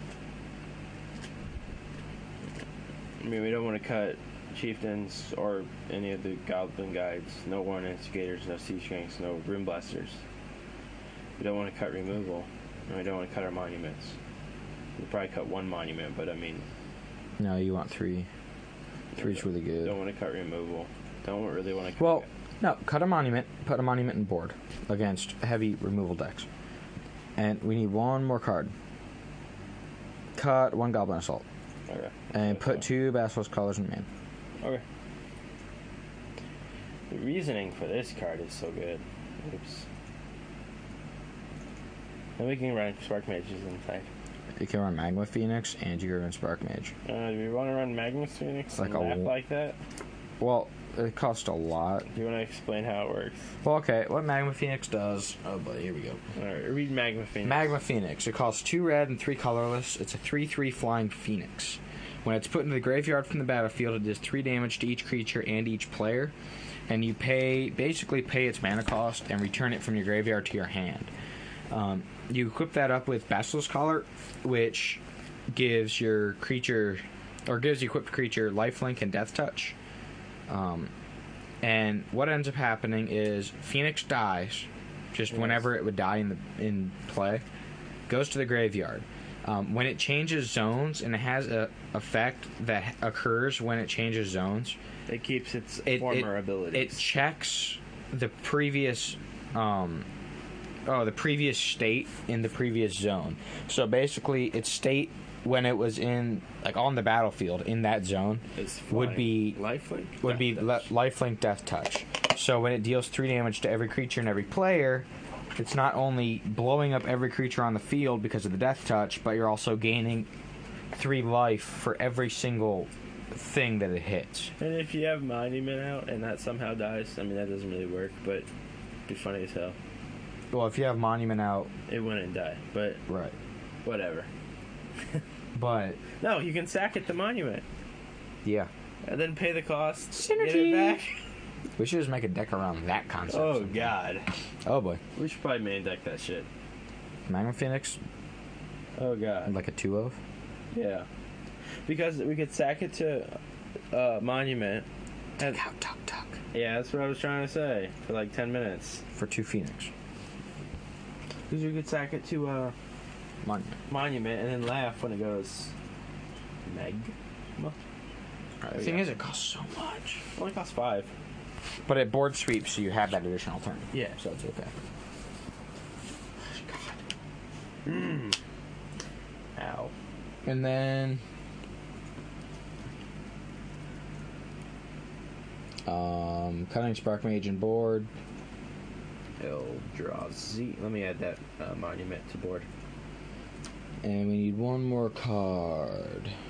I mean, we don't want to cut chieftains or any of the goblin guides. No warren instigators, no sea shanks, no rune blasters. We don't want to cut removal, and we don't want to cut our monuments. We'll probably cut one monument, but I mean, No, you want three. Three's really don't good. want to cut removal. Don't really want to. Cut Well, no, cut a monument. Put a monument in board against heavy removal decks. And we need one more card. Cut one Goblin Assault. Okay. And That's put fine. two Basilisk Colors in man. Okay. The reasoning for this card is so good. Oops. Then we can run Spark Mages inside. You can run Magma Phoenix and you can run Spark Mage. Uh, do you want to run Magnus Phoenix Like like a and laugh wa- like that? Well, it costs a lot. Do you want to explain how it works? Well, okay, what Magma Phoenix does. Oh, boy, here we go. Alright, read Magma Phoenix. Magma Phoenix. It costs two red and three colorless. It's a 3 3 flying phoenix. When it's put into the graveyard from the battlefield, it does three damage to each creature and each player. And you pay basically pay its mana cost and return it from your graveyard to your hand. Um, you equip that up with Basilisk Collar, which gives your creature or gives the equipped creature lifelink and death touch. Um, And what ends up happening is Phoenix dies, just Yes. whenever it would die in the in play, goes to the graveyard. Um, when it changes zones and it has a effect that occurs when it changes zones, It keeps its it former it, abilities. it checks the previous um, Oh, the previous state in the previous zone. So basically, its state when it was in like on the battlefield in that zone It's would flying. be lifelink. would be Death le- touch. lifelink death touch. So when it deals three damage to every creature and every player, it's not only blowing up every creature on the field because of the death touch, but you're also gaining three life for every single thing that it hits. And if you have monument out and that somehow dies, I mean that doesn't really work, but it'd be funny as hell. Well, if you have monument out, It wouldn't die, but right. whatever. But No, you can sack it the monument yeah, and then pay the cost. Get it Synergy. back. we should just make a deck around that concept. Oh god, Oh boy, we should probably main deck that shit. Magma Phoenix Oh god, like a two of. yeah, because we could sack it to uh, monument. And, Out tuck tuck yeah, that's what I was trying to say for like ten minutes. for two Phoenix Because we could sack it to uh, monument. monument and then laugh when it goes meg. the thing is, it costs so much. Only costs five. But it board sweeps, so you have that additional turn. Yeah. So it's okay. Hmm. Ow. And then. Um, Cunning Spark Mage and board. Eldrazi. Let me add that uh, monument to board. And we need one more card.